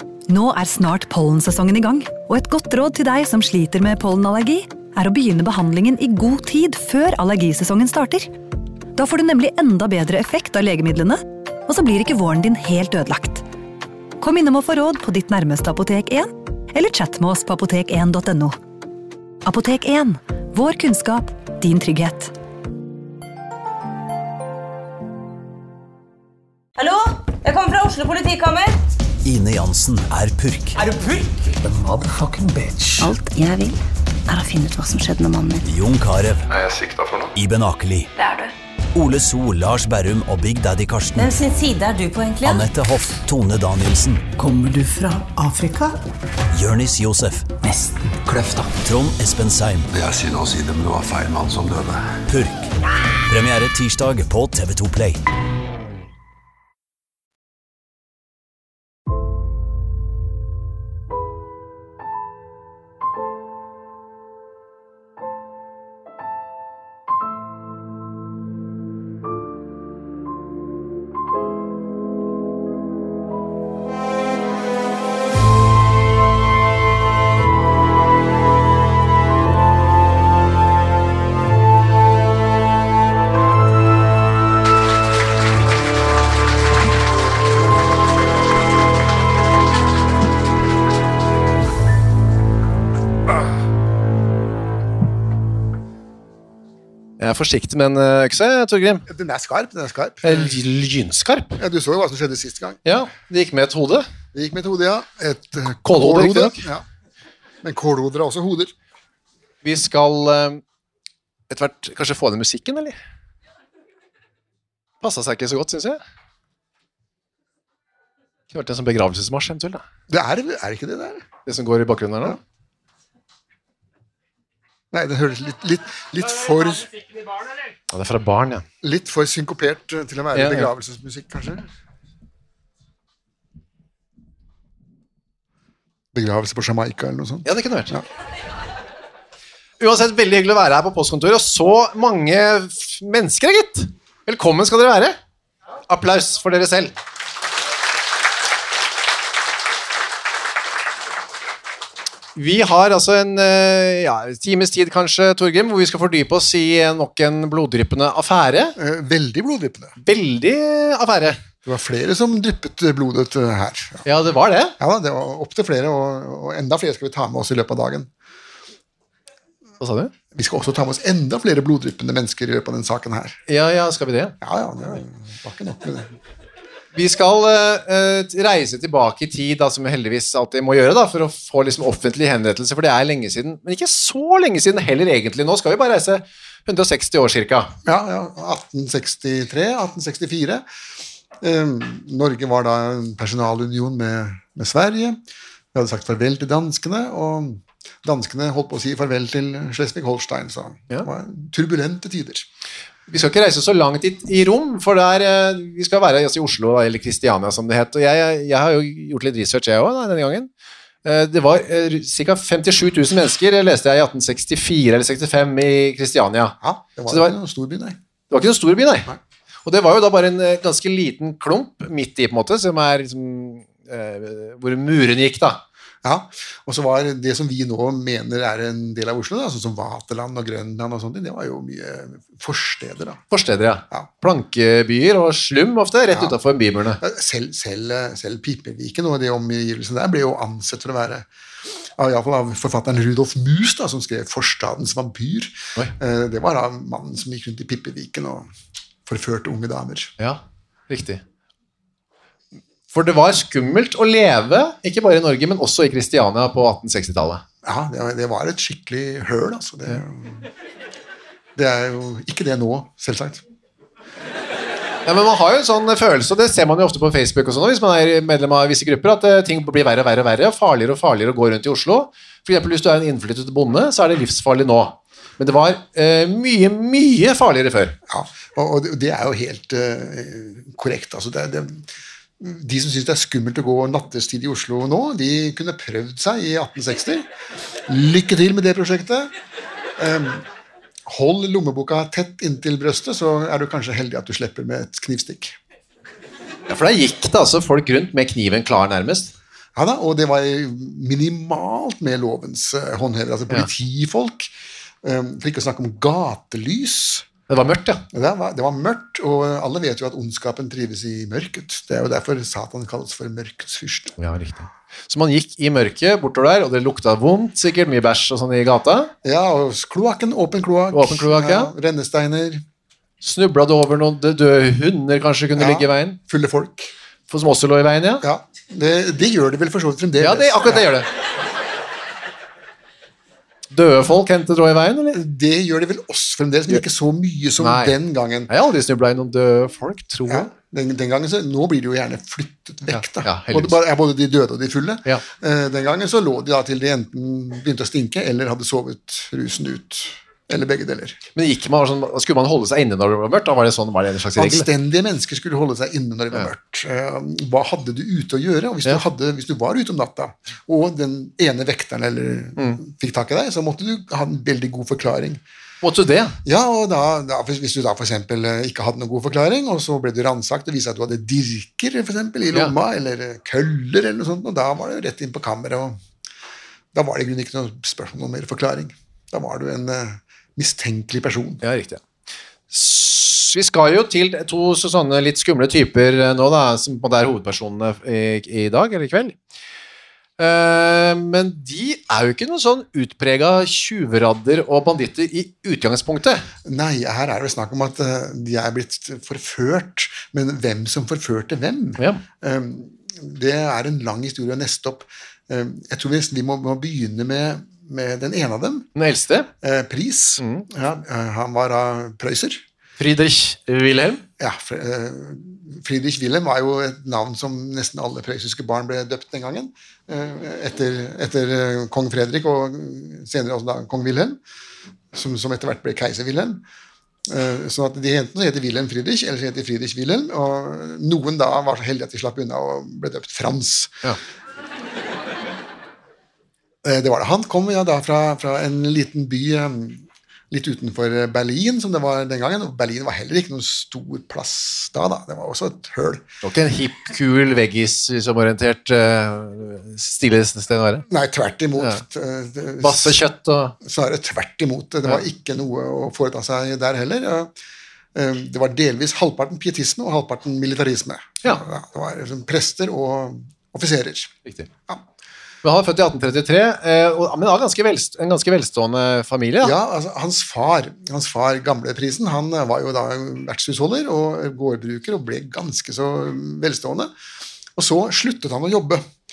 Nå er snart pollensesongen i gang, og et godt råd til deg som sliter med pollenallergi, er å begynne behandlingen i god tid før allergisesongen starter. Da får du nemlig enda bedre effekt av legemidlene, og så blir ikke våren din helt ødelagt. Kom innom og få råd på ditt nærmeste Apotek 1, eller chat med oss på apotek1.no. Apotek 1 vår kunnskap, din trygghet. Hallo? Jeg kommer fra Oslo politikammer. Ine Jansen er purk. Er du purk? Alt jeg vil, er å finne ut hva som skjedde med mannen min. Jon Carew, er jeg sikta for noe? Iben Akeli. Ole So, Lars Berrum og Big Daddy Karsten. Hvem sin side er du på, egentlig? ja? Anette Hoff, Tone Danielsen, Kommer du fra Afrika? Jørnis Josef, Nesten. Kløfta. Trond Espen Seim, Det er synd å si det, men det var feil mann som døde. Purk. Premiere tirsdag på TV2 Play. Jeg er forsiktig med en eh, økse, Torgrim. Den er skarp, den er skarp. Jeg er ly- Lynskarp. Ja, du så jo hva som skjedde sist gang. Ja, det gikk med et hode. Det gikk med et hode, ja. Et eh, Kålhode, kålhode, riktignok. Ja. Men kålhoder er også hoder. Vi skal eh, etter hvert kanskje få ned musikken, eller? Passa seg ikke så godt, syns jeg. Kunne vært en sånn begravelsesmarsj, eventuelt. da. Det er, er det ikke det der? Det som går i bakgrunnen her nå. Nei, det høres litt, litt, litt, for, Ja, det er fra barn, ja. litt for synkopert eh, til å være Ja, ja. begravelsesmusikk, kanskje. Begravelse på Jamaica eller noe sånt. Ja, det kunne det vært. Uansett, veldig hyggelig å være her på postkontoret. Og så mange f- mennesker, gitt! Velkommen skal dere være. Applaus for dere selv. Vi har altså en eh, ja, times tid, kanskje, Torgrim, hvor vi skal fordype oss i eh, nok en bloddryppende affære. Eh, Veldig bloddryppende. Veldig affære. Det var flere som dryppet eh, blodet eh, her. Ja. Ja, det var det. Ja da, det var opptil flere, og, og enda flere skal vi ta med oss i løpet av dagen. Hva sa du? Vi skal også ta med oss enda flere bloddryppende mennesker i løpet av denne saken her. Ja, ja, skal vi det? Ja, ja, det var ikke nok med det. Vi skal eh, eh, reise tilbake i tid, da, som vi heldigvis alltid må gjøre, da, for å få liksom, offentlig henrettelse, for det er lenge siden. Men ikke så lenge siden heller, egentlig. Nå skal vi bare reise 160 år, cirka. Ja, ja, 1863, 1864. Eh, Norge var da en personalunion med, med Sverige. Vi hadde sagt farvel til danskene, og danskene holdt på å si farvel til Schleswig-Holstein, så Ja. det var turbulente tider. Vi skal ikke reise så langt i, i rom, for der, eh, vi skal være altså, i Oslo, da, eller Kristiania, som det het. Og jeg, jeg har jo gjort litt research, jeg òg, denne gangen. Eh, det var uh, ca. 57 000 mennesker, leste jeg, i 1864 eller 65 i Kristiania. Ja, det Så var, det var- ikke noen stor by, nei. Det var ikke noen stor by, nei. Og det var jo da bare en eh, ganske liten klump midt i, på en måte, som er liksom eh, Hvor muren gikk, da. Ja, Og så var det som vi nå mener er en del av Oslo, da, sånn som Vaterland og Grønland, og sånt, det var jo mye forsteder. da. Forsteder, ja. Ja. Plankebyer og slum ofte, rett Ja. utenfor bymurene. Ja, Selv, selv, selv Piperviken og de omgivelsene der ble jo ansett for å være av, i alle fall av forfatteren Rudolf Mus, da, som skrev 'Forstadens vampyr'. Oi. Eh, Det var da mannen som gikk rundt i Piperviken og forførte unge damer. Ja, riktig. For det var skummelt å leve, ikke bare i Norge, men også i Kristiania på 1860-tallet. Ja, det, var- det var et skikkelig høl, altså. Det, det er jo ikke det nå, selvsagt. Ja, men Man har jo en sånn følelse, og det ser man jo ofte på Facebook, og sånn, hvis man er medlem av visse grupper, at eh, ting blir verre og verre og verre, og farligere og farligere å gå rundt i Oslo. For eksempel, hvis du er en innflyttet bonde, så er det livsfarlig nå. Men det var eh, mye, mye farligere før. Ja, og, og det- det er jo helt eh, korrekt. Altså, det, det, de som syns det er skummelt å gå nattestid i Oslo nå, de kunne prøvd seg i 1860. Lykke til med det prosjektet. Em, hold lommeboka tett inntil brøstet, så er du kanskje heldig at du slipper med et knivstikk. Ja, for der gikk det altså folk rundt med kniven klar nærmest. Ja da, og det var minimalt med lovens eh, håndhever, altså politifolk. eh, For ikke å snakke om gatelys. Det var mørkt, ja. Det var, det var mørkt, og alle vet jo at ondskapen trives i mørket. Det er jo derfor Satan kalles for mørkets fyrste. Ja, riktig. Så man gikk i mørket bortover der, og det lukta vondt sikkert, mye bæsj og sånn i gata. Ja, og kloakken, åpen kloakk. Åpen kloakk, ja. Rennesteiner, Snubla du over noen døde hunder kanskje kunne Ja. ligge i veien? fulle folk. For som også lå i veien, ja? Ja, det, det gjør de vel for så vidt fremdeles. Ja, det, akkurat det gjør det. Døde folk hendte lå i veien, eller? Det gjør de vel oss fremdeles, men ikke så mye som Nei. den gangen. Jeg har aldri snubla i noen døde folk, tror Ja, jeg. den, den gangen så, Nå blir de jo gjerne flyttet vekk, da. Ja, ja, heldigvis. både, bare- både de døde og de fulle. Ja. Eh, den gangen så lå de da til de enten begynte å stinke eller hadde sovet rusen ut. Eller begge deler. Men gikk man sånn, skulle man holde seg inne når det var mørkt? Da var det sånn, var det en slags regel? Anstendige mennesker skulle holde seg inne når det var mørkt. Eh, hva hadde du ute å gjøre? Og hvis, Ja. du hadde, hvis du var ute om natta, og den ene vekteren eller, Mm. fikk tak i deg, så måtte du ha en veldig god forklaring. Måtte du det? Ja, og da, da, Hvis du da for eksempel, eh, ikke hadde noen god forklaring, og så ble du ransakt og viste at du hadde dirker for eksempel, i Ja. lomma, eller eh, køller, eller noe sånt, og da var det jo rett inn på kammeret. og Da var det i grunnen ikke noe spørsmål om mer forklaring. Da var du en eh, mistenkelig person. Ja, riktig. S- Vi skal jo til to så- sånne litt skumle typer eh, nå, da, som på en måte er hovedpersonene eh, i, i dag eller i kveld. Eh, men de er jo ikke noen sånn utprega tjuvradder og banditter i utgangspunktet. Nei, her er det snakk om at eh, de er blitt forført, men hvem som forførte hvem? Ja. Um, Det er en lang historie å neste opp. Um, Jeg tror vi, nesten vi må, må begynne med, med den ene av dem, Den eldste, eh, Pris. Ja, eh, han var av Prøyser. Friedrich Wilhelm. Ja, Fr- eh, Friedrich Wilhelm var jo et navn som nesten alle prøyssiske barn ble døpt den gangen. eh, Etter, etter eh, kong Fredrik og eh, senere også da kong Wilhelm, som, som etter hvert ble keiser Wilhelm. Eh, Sånn at de enten så heter Wilhelm Friedrich, eller så heter de Friedrich Wilhelm. Og noen da var så heldige at de slapp unna og ble døpt Frans. Ja. Eh, Det var det. Han kom ja, da fra, fra en liten by eh, litt utenfor eh, Berlin, som det var den gangen. Og Berlin var heller ikke noen stor plass da. da. Det var også et høl. Det var ikke en hipp, kul, veggisomorientert uh, stille sted å være. Nei, tvert imot. Ja. Eh, det- Masse kjøtt og Snarere tvert imot. Det var ikke noe å foreta seg der heller. Ja. Eh, Det var delvis halvparten pietisme og halvparten militarisme. Ja. Det var liksom prester og offiserer. Riktig. Ja. Men han er født i 1833, eh, og, men av ganske velst, en ganske velstående familie. da. Ja, altså, hans far, hans far gamleprisen, han eh, var jo da vertshusholder og gårdbruker og ble ganske så velstående. Og så sluttet han å jobbe,